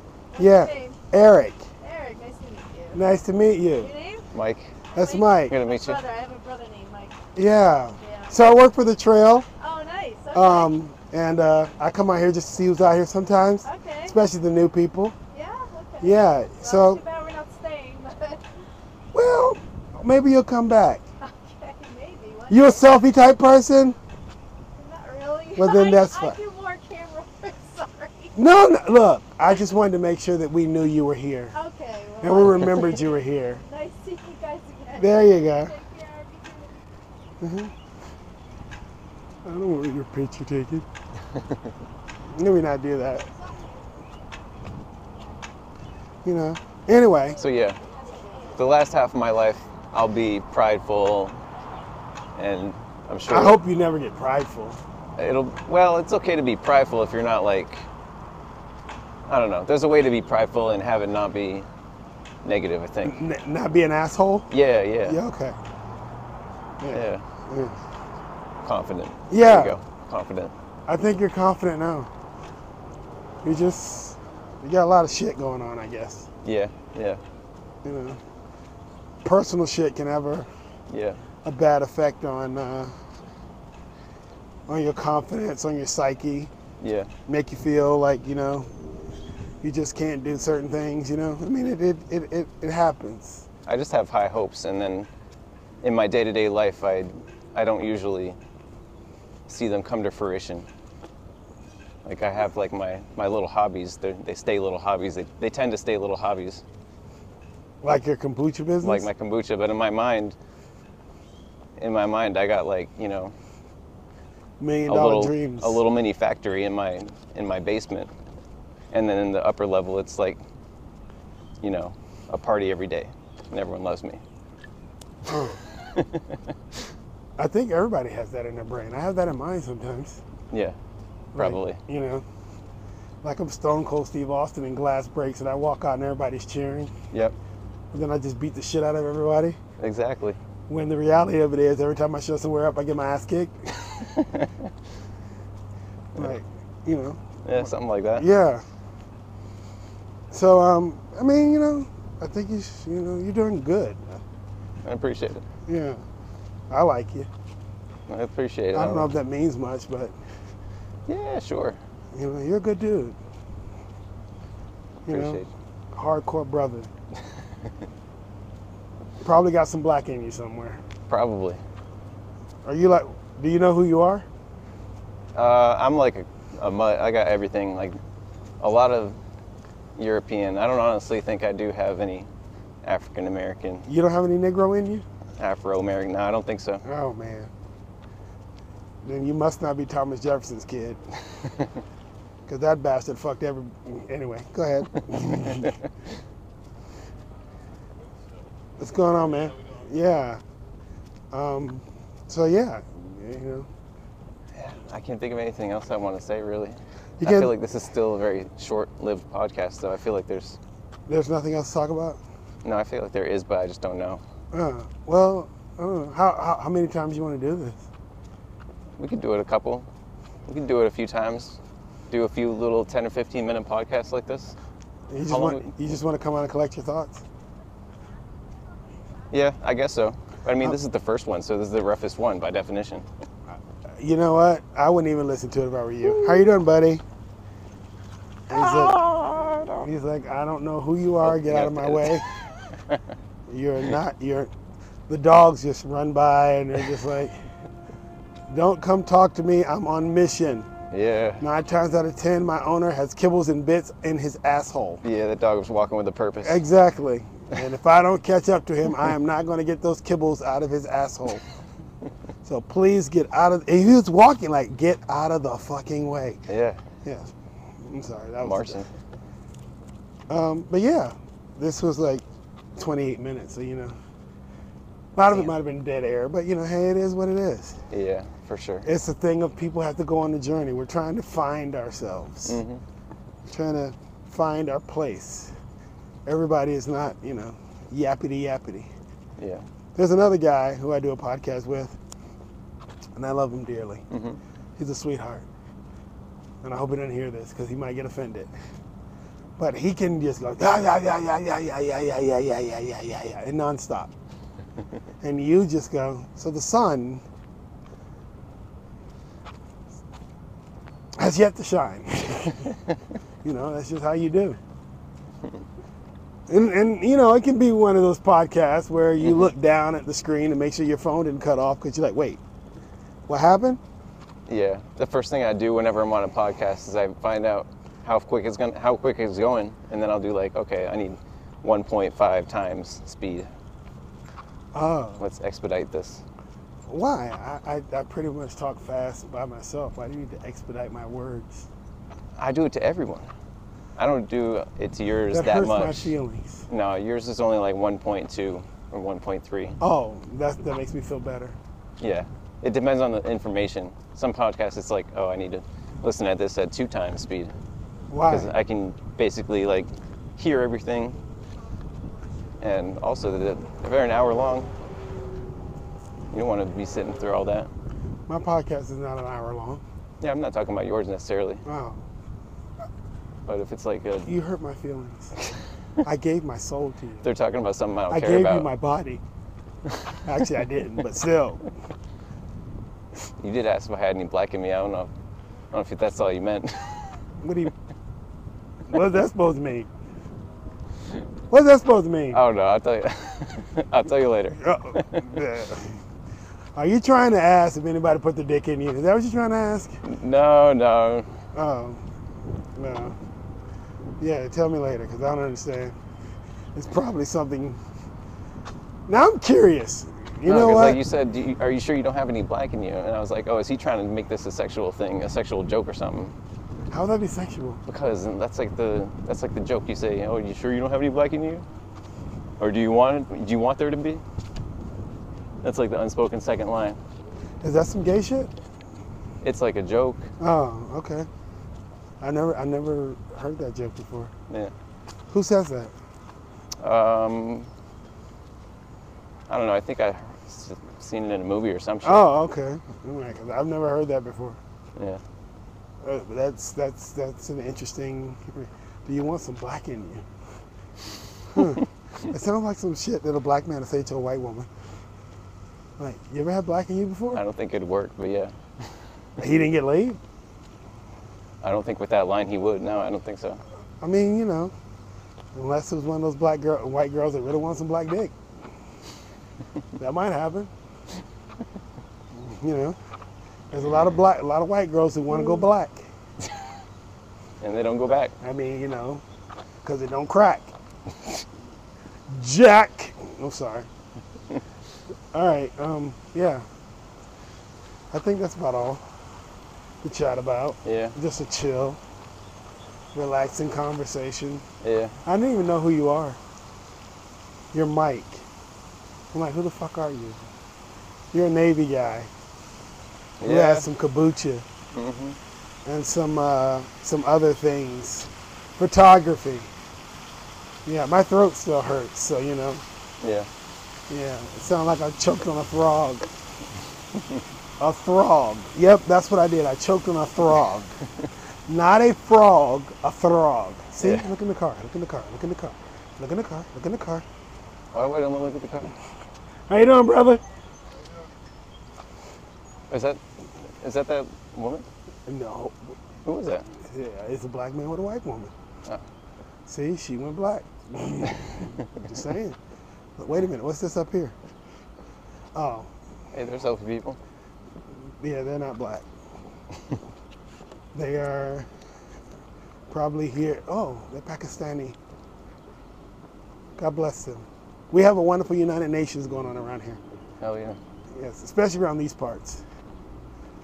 Yeah. name? Eric, Eric, nice to meet you. nice to meet you. Your name? Mike, That's Mike? Mike. good to meet you. Brother, I have a brother named Mike. Yeah. Yeah. So I work for the trail. Oh, nice. Okay. Um, and uh, I come out here just to see who's out here sometimes, Okay. especially the new people. yeah. Okay. Yeah. Well, So, Too bad we're not staying, but well, maybe you'll come back. okay, maybe. one You a day. selfie type person? Not really. Well, then I- that's I, fine. do more camera work. Sorry. No, no. Look, I just wanted to make sure that we knew you were here Okay. and we Well, remembered you were here. nice to see you guys again. There you go. Take care. Be good. I don't want your picture taken. Let me not do that. You know. Anyway, So yeah, the last half of my life, I'll be prideful, and I'm sure I hope you never get prideful. it'll. Well, it's okay to be prideful if you're not like, I don't know. There's a way to be prideful and have it not be negative. I think. N- not be an asshole. Yeah, yeah, Yeah. Okay. yeah. yeah. Confident. Yeah. There you go. Confident. I think you're confident now. You just you got a lot of shit going on, I guess. Yeah, yeah, You know, personal shit can have a, yeah. a bad effect on uh, on your confidence, on your psyche. Yeah, Make you feel like you know you just can't do certain things. You know, I mean, it it it, it, it happens. I just have high hopes, and then in my day-to-day life, I I don't usually see them come to fruition. Like I have like my my little hobbies. They they stay little hobbies. They they tend to stay little hobbies, Like your kombucha business. like my kombucha. But in my mind, in my mind, I got like you know million a dollar little dreams. a little mini factory in my in my basement, and then in the upper level, it's like you know a party every day, and everyone loves me. I think everybody has that in their brain. I have that in mine sometimes. Yeah, Like, probably. you know, like I'm Stone Cold Steve Austin and glass breaks, and I walk out and everybody's cheering. Yep, And then I just beat the shit out of everybody. exactly. When the reality of it is, every time I show somewhere up, I get my ass kicked. like, you know, Yeah, something like that. yeah. So, um, I mean, you know, I think you, sh- you know, you're doing good. I appreciate it. Yeah, I like you. I appreciate it. I don't know if that means much, but Yeah, sure. you know, you're a good dude. You know? Appreciate it. hardcore brother. Probably got some black in you somewhere. Probably. Are you like? Do you know who you are? Uh, I'm like a, a mu- I got everything. Like a lot of European. I don't honestly think I do have any African American, You don't have any Negro in you? Afro American. No, I don't think so. Oh man. Then you must not be Thomas Jefferson's kid. Cause that bastard fucked every. Anyway, go ahead. What's going on, man? Yeah. Um, So yeah, you know. I can't think of anything else I want to say really. You I can- feel like this is still a very short-lived podcast, so I feel like there's There's nothing else to talk about. no. I feel like there is, but I just don't know. Uh, well, I don't know. How, how how many times you want to do this? We could do it a couple. We could do it a few times. Do a few little 10 or 15 minute podcasts like this. You just How long want would- you just want to come out and collect your thoughts. Yeah, I guess so. But I mean, this is the first one, so this is the roughest one by definition. You know what? I wouldn't even listen to it if I were you. How you doing, buddy? He's like, he's like, I don't know who you are. Get out of my way. You're not. You're. The dogs just run by and they're just like, don't come talk to me. I'm on mission. Yeah. Nine times out of ten, my owner has kibbles and bits in his asshole. Yeah, that dog was walking with a purpose. Exactly. And if I don't catch up to him, I am not going to get those kibbles out of his asshole. So please get out of. and He was walking like, get out of the fucking way. Yeah, Yeah. I'm sorry. That was Martian. Um, but yeah, this was like 28 minutes. So you know, a lot of it Damn. might have been dead air, but you know, hey, it is what it is. Yeah, for sure. It's a thing of people have to go on the journey. We're trying to find ourselves. Mhm. Trying to find our place. Everybody is not, you know, yappity yappity. Yeah. There's another guy who I do a podcast with, and I love him dearly. Mhm. He's a sweetheart. And I hope he doesn't hear this because he might get offended. But he can just like, yeah, yeah, yeah, yeah, yeah, yeah, yeah, yeah, yeah, yeah, yeah, yeah, yeah, yeah, and nonstop. and you just go, so the sun has yet to shine. you know, that's just how you do. And, and you know it can be one of those podcasts where you Mm-hmm. look down at the screen and make sure your phone didn't cut off because you're like, wait, what happened? Yeah. The first thing I do whenever I'm on a podcast is I find out how quick it's going, to how quick it's going, and then I'll do like, okay, I need 1.5 times speed. Oh, Let's expedite this. why? I, I, I pretty much talk fast by myself. I need to expedite my words. I do it to everyone. I don't do it to yours That, that, hurts much. my feelings. No, yours is only like 1.2 or 1.3. Oh, that that makes me feel better. Yeah. It depends on the information. Some podcasts, it's like, oh, I need to listen at this at two times speed Why? because I can basically like hear everything. And also, the- if they're an hour long, you don't want to be sitting through all that. my podcast is not an hour long. Yeah, I'm not talking about yours necessarily, Wow, but if it's like a, you hurt my feelings. I gave my soul to you. they're talking about something I don't I care gave about. you my body. Actually, I didn't, but still. You did ask if I had any black in me. I don't know. I don't know if that's all you meant. What do you? What's that supposed to mean? What's that supposed to mean? I don't know. I'll tell you. I'll tell you later. Uh-oh. Yeah. Uh, Are you trying to ask if anybody put their dick in you? Is that what you're trying to ask? No, no. Oh, no. Yeah, tell me later, cause I don't understand. It's probably something. Now I'm curious. You no, know Oh, 'cause what? Like you said, do you, are you sure you don't have any black in you? And I was like, oh, is he trying to make this a sexual thing, a sexual joke or something? How would that be sexual? Because that's like the that's like the joke you say. Oh, you sure you don't have any black in you? Or do you want it? Do you want there to be? That's like the unspoken second line. Is that some gay shit? It's like a joke. Oh, okay. I never, I never heard that joke before. Yeah. Who says that? Um. I don't know. I think I s- seen it in a movie or some shit. Oh, okay. All right, 'cause I've never heard that before. Yeah. Uh, that's that's that's an interesting. Do you want some black in you? Huh. it sounds like some shit that a black man would say to a white woman. Like, you ever had black in you I before? don't think it'd work, but yeah. He didn't get laid. I don't think with that line he would. No, I don't think so. I mean, you know, unless it was one of those black girl, white girls that really want some black dick. that might happen. You know, there's a lot of black, a lot of white girls who want to go black. And they don't go back. I mean, you know, because it don't crack. Jack. I'm sorry. all right. Um. Yeah. I think that's about all to chat about. Yeah, Just a chill, relaxing conversation. yeah. I didn't even know who you are. You're Mike. I'm like, who the fuck are you? You're a Navy guy. Yeah. We had some kombucha and some uh, some other things. Photography. Yeah, my throat still hurts, so you know. yeah. Yeah, it sounded like I choked on a frog. a frog. Yep, that's what I did. I choked on a frog. Not a frog, a frog. See, Yeah. look in the car. Look in the car. Look in the car. Look in the car. Look in the car. Why would I only look at the car? How you doing, brother? Is that is that that woman? No, Who was that? yeah, it's a black man with a white woman. Oh. See, she went black. Just saying. But wait a minute, what's this up here? Oh, Hey, there's healthy people. yeah, they're not black. they are probably here. Oh, they're Pakistani. God bless them. We have a wonderful United Nations going on around here. Hell yeah. Yes, especially around these parts.